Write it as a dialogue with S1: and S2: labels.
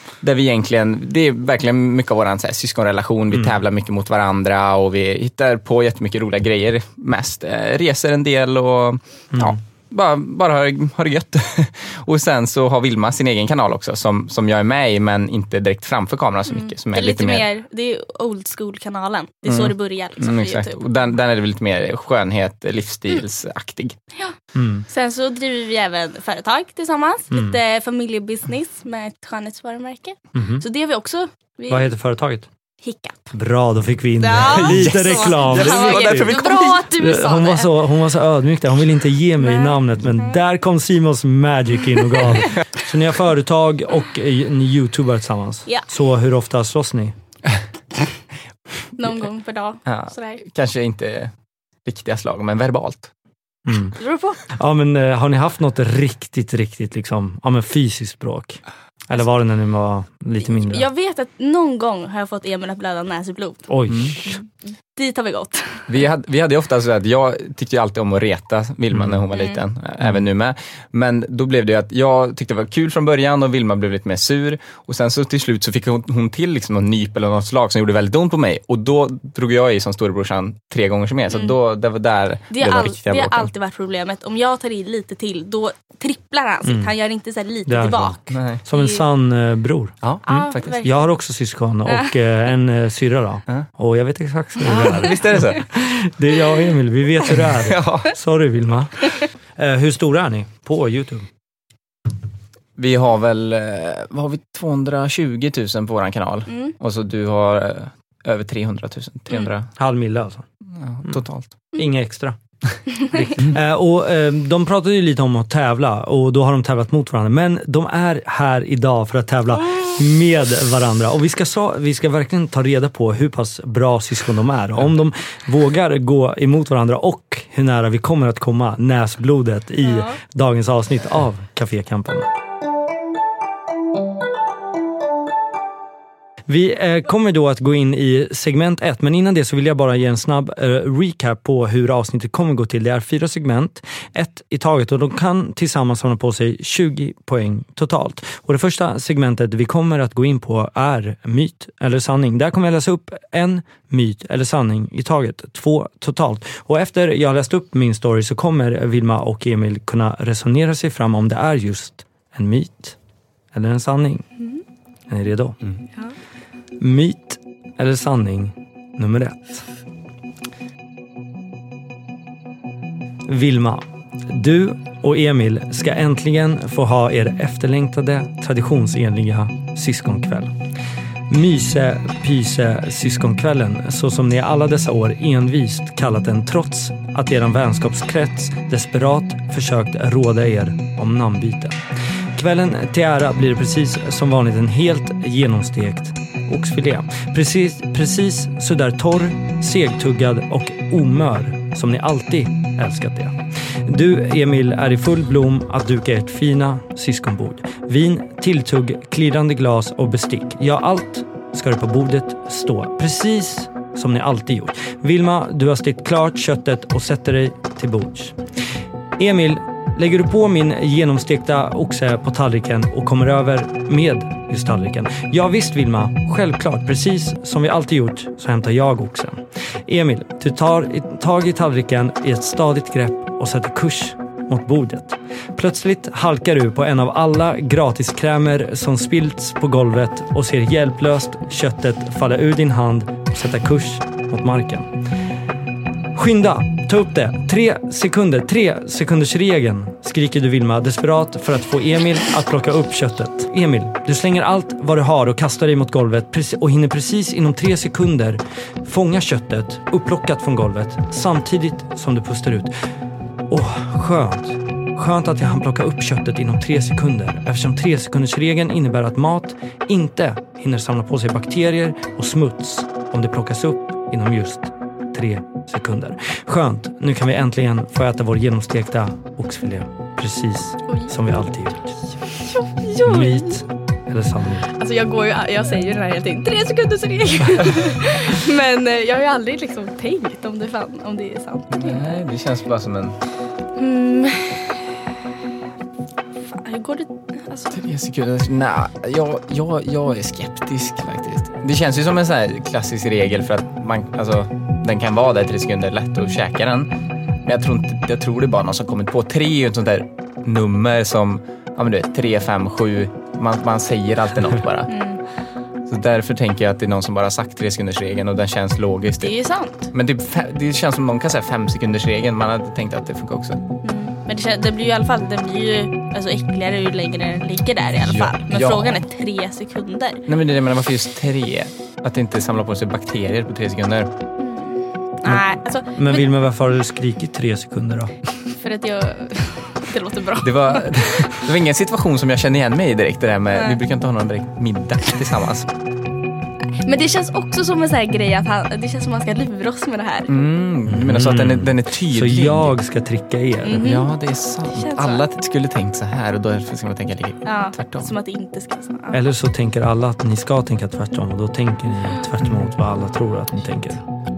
S1: Där vi egentligen, det är verkligen mycket av vår så här, syskonrelation. Vi tävlar mycket mot varandra och vi hittar på jättemycket roliga grejer mest. Eh, reser en del och ja, bara, bara har, har det gött. och sen så har Vilma sin egen kanal också som, som jag är med i men inte direkt framför kameran så mycket. Som
S2: Mm. Det är lite mer, det är old school-kanalen. Det är så det börjar liksom,
S1: Mm,
S2: på
S1: exakt.
S2: YouTube.
S1: Och den, den är väl lite mer skönhet, livsstilsaktig.
S2: Mm. Sen så driver vi även företag tillsammans.
S3: Mm.
S2: Lite familjebusiness med ett skönhetsvarumärke. Så det har vi också. Vi
S3: Mhm. Vad heter företaget?
S2: Hiccup.
S3: Bra, då fick vi in
S2: Ja,
S3: det. Lite
S2: så.
S3: reklam.
S2: Det
S3: Det
S1: var
S3: är viktigt.
S1: därför vi kom
S2: Bra att du sa
S3: hon, var
S2: det.
S3: så, hon var så ödmjuk där, hon ville inte ge mig
S2: Nej.
S3: namnet men där kom Simons Magic in och gav. Så ni har företag och eh, ni youtubar tillsammans.
S2: Ja.
S3: Så hur ofta slåss ni?
S2: Någon gång per dag.
S1: Ja.
S2: Sådär. Det
S1: Kanske inte riktiga slag, men verbalt.
S3: Mm.
S2: beror på.
S3: Ja, men, eh, har ni haft något riktigt, riktigt liksom, ja, men fysiskt bråk? Eller var det när ni var lite mindre?
S2: Jag vet att någon gång har jag fått Emil att blöda näsblod.
S3: Oj.
S2: Dit har vi gått.
S1: Vi hade, vi hade ju ofta så att jag tyckte ju alltid om att reta Vilma när hon var
S2: Mm.
S1: liten, ä- även nu med. Men då blev det ju att jag tyckte det var kul från början och Vilma blev lite mer sur. Och sen så till slut så fick hon, hon till liksom någon nyp eller något slag som gjorde väldigt ont på mig. Och då drog jag i som storebrorsan tre gånger som mer. Så då, det var där
S2: Mm. Det, är
S1: blev de
S2: all,
S1: riktiga
S2: det har
S1: bråken.
S2: alltid varit problemet. Om jag tar i lite till då tripplar han sitt. Han gör inte så här lite
S3: Det är
S2: tillbaka.
S1: Nej.
S3: Som en sann eh, bror.
S1: Ja,
S2: Ja,
S1: mm, faktiskt.
S2: verkligen.
S3: Jag har också syskon och eh, en eh, syrra då. Och jag vet exakt hur det är.
S1: Visst är det så?
S3: Det är jag och Emil, vi vet hur det är.
S1: ja.
S3: Sorry Vilma. Eh, hur stora är ni på Youtube?
S1: Vi har väl eh, vad har vi, 220 000 på vår kanal.
S2: Mm.
S1: Och så du har eh, över Mm. 300 000. 300
S3: Halv mille alltså.
S1: ja, totalt.
S3: Inga extra. Riktigt. Eh, och, eh, de pratade ju lite om att tävla och då har de tävlat mot varandra. Men de är här idag för att tävla med varandra. Och vi ska, sa, vi ska verkligen ta reda på hur pass bra syskon de är. Och Om de vågar gå emot varandra och hur nära vi kommer att komma näsblodet i dagens avsnitt av Café Kampen. Vi eh, kommer då att gå in i segment ett, men innan det så vill jag bara ge en snabb eh, recap på hur avsnittet kommer gå till. Det är fyra segment, ett i taget och de kan tillsammans samla på sig 20 poäng totalt. Och det första segmentet vi kommer att gå in på är myt eller sanning. Där kommer jag läsa upp en myt eller sanning i taget, två totalt. Och efter jag har läst upp min story så kommer Vilma och Emil kunna resonera sig fram om det är just en myt eller en sanning. Är ni redo? Myt eller sanning nummer ett. Vilma, du och Emil ska äntligen få ha er efterlängtade traditionsenliga syskonkväll. Myse, pyse, syskonkvällen så som ni alla dessa år envist kallat den trots att er vänskapskrets desperat försökt råda er om namnbyte. Kvällen till ära blir det precis som vanligt en helt genomstekt oxfilé. Precis, precis sådär torr, segtuggad och omör som ni alltid älskat det. Du, Emil, är i full blom att duka ert fina syskonbord. Vin, tilltugg, klirrande glas och bestick. Ja, allt ska det på bordet stå. Precis som ni alltid gjort. Vilma, du har stekt klart köttet och sätter dig till bords. Emil, lägger du på min genomstekta oxe på tallriken och kommer över med just tallriken? Ja visst Vilma, självklart. Precis som vi alltid gjort så hämtar jag oxen. Emil, du tar i- tag i tallriken i ett stadigt grepp och sätter kurs mot bordet. Plötsligt halkar du på en av alla gratiskrämer som spillts på golvet och ser hjälplöst köttet falla ur din hand och sätta kurs mot marken. Skynda! Ta upp det! Tre sekunder, tre sekunders regeln, skriker du Vilma desperat för att få Emil att plocka upp köttet. Emil, du slänger allt vad du har och kastar dig mot golvet preci- och hinner precis inom tre sekunder fånga köttet upplockat från golvet samtidigt som du pustar ut. Åh, skönt. Skönt att jag hann plocka upp köttet inom tre sekunder eftersom tre sekunders regeln innebär att mat inte hinner samla på sig bakterier och smuts om det plockas upp inom just tre sekunder. Skönt, nu kan vi äntligen få äta vår genomstekta oxfilé. Precis som vi alltid gjort. Myt Det är sanning.
S2: Alltså jag, går ju, jag säger ju den här hela tiden, tre sekunders regel. Men eh, jag har ju aldrig liksom tänkt om det, fan, om det är sant.
S1: Nej, det känns bara som en...
S2: Mm. Fan, hur går det? Alltså,
S1: Tre sekunder. Nej, jag, jag, jag är skeptisk faktiskt. Det känns ju som en sån här klassisk regel för att man, alltså, den kan vara där i tre sekunder, lätt att käka den. Men jag tror, inte, jag tror det är bara någon som kommit på. Tre är ju ett sånt där nummer som, ja men du vet, tre, fem, sju. Man, man säger alltid något bara. Så därför tänker jag att det är någon som bara har sagt tre sekunders regeln och den känns logisk.
S2: det är
S1: Typ.
S2: ju sant.
S1: Men typ, fe- det känns som någon kan säga fem sekunders regeln. Man hade tänkt att det funkar också.
S2: Men det, kän- det blir ju i alla fall det blir ju, alltså, äckligare ju längre den ligger där i alla
S1: Ja.
S2: fall. Men
S1: Ja.
S2: frågan är tre sekunder.
S1: Nej men det är det jag menar, varför just tre? Att det inte samlar på sig bakterier på tre sekunder.
S2: Nej, alltså,
S3: Men Wilmer, varför har du skrikit tre sekunder då?
S2: för att jag... det låter bra.
S1: Det var, det var ingen situation som jag kände igen mig i direkt. Det där med,
S2: Nej.
S1: vi brukar inte ha någon direkt middag tillsammans.
S2: Men det känns också som en sån här grej att han, det känns som att han ska lura oss med det här.
S1: Mm, du menar så att den är, den är
S3: Så
S1: tydlig?
S3: jag ska tricka er.
S1: Ja, det är sant.
S2: Mm. Det känns så.
S1: Alla t- skulle tänkt så här och då ska man tänka lite
S2: Ja,
S1: tvärtom.
S2: Som att det inte ska vara ja.
S3: Eller så tänker alla att ni ska tänka tvärtom och då tänker ni tvärt emot vad alla tror att ni tänker.